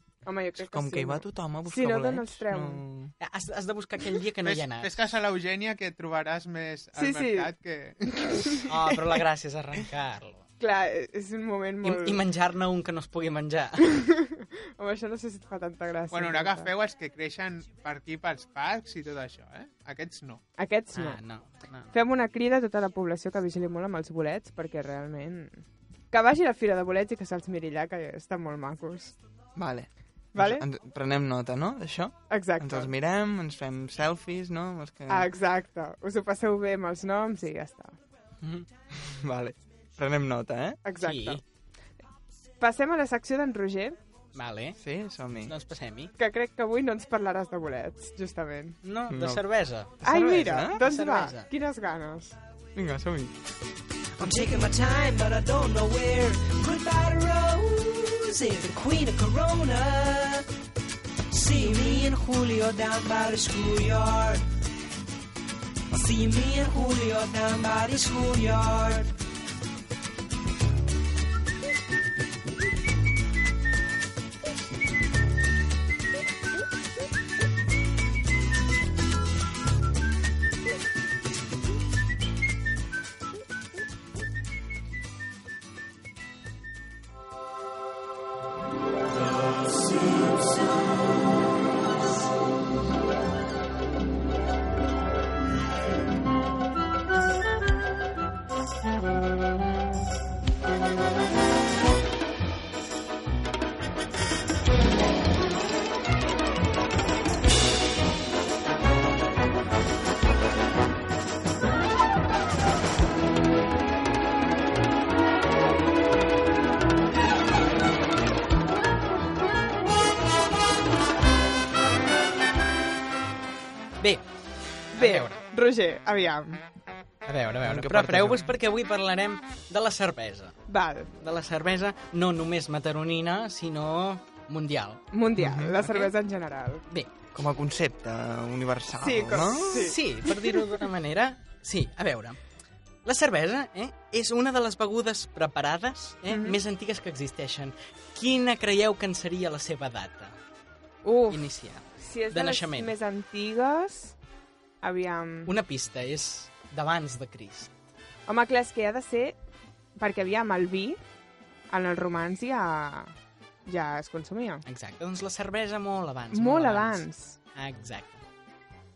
Home, jo crec Com que, que hi sí, va no? tothom a buscar Si no, bolets, doncs els treuen. no- Has, has de buscar aquell dia que no hi ha anat. Fes cas a l'Eugènia que trobaràs més al Sí, sí. mercat que... Ah, però la gràcia és arrencar-lo. Clar, és un moment I, molt... i menjar-ne un que no es pugui menjar. Home, això no sé si et fa tanta gràcia. Bueno, no en veritat. agafeu els que creixen per aquí, pels parcs i tot això, eh? Aquests no. Aquests no. Ah, no, no. Fem una crida a tota la població que vigili molt amb els bolets, perquè realment... Que vagi a la fira de bolets i que se'ls miri allà, que estan molt macos. Vale. Vale? Ens, ens prenem nota, no, d'això? Exacte. Ens els mirem, ens fem selfies, no? amb Els que... Ah, exacte. Us ho passeu bé amb els noms i ja està. Vale. Prenem nota, eh? Exacte. Passem a la secció d'en Roger, Vale. Sí, som-hi. Doncs passem-hi. que crec que avui no ens parlaràs de bolets, justament. No, de cervesa. Ai, De mira, cervesa. eh? doncs De va, cervesa. quines ganes. Vinga, som-hi. I'm taking my time, but I don't know where. Goodbye to Rose, the queen of Corona. see me and Julio down by the schoolyard. I'll see me and Julio down by the schoolyard. Bé, Bé, Roger, aviam. a veure, a veure. Que Prepareu-vos parta, perquè avui parlarem de la cervesa. Val, De la cervesa no només mataronina, sinó mundial. mundial, Mhm, la ok. cervesa en general. Bé, Com a concepte universal, Sí, com- no? sí. Sí, per dir-ho d'una manera, sí, a veure. La cervesa eh, és una de les begudes preparades eh, Mhm. més antigues que existeixen. Quina creieu que en seria la seva data Uf, inicial? si és de de, les naixement. més antigues... Aviam... Una pista, és d'abans de Crist. Home, clar, és que ha de ser... Perquè aviam, el vi, en els romans ja, ja es consumia. Exacte, doncs la cervesa molt abans. Molt abans. Exacte.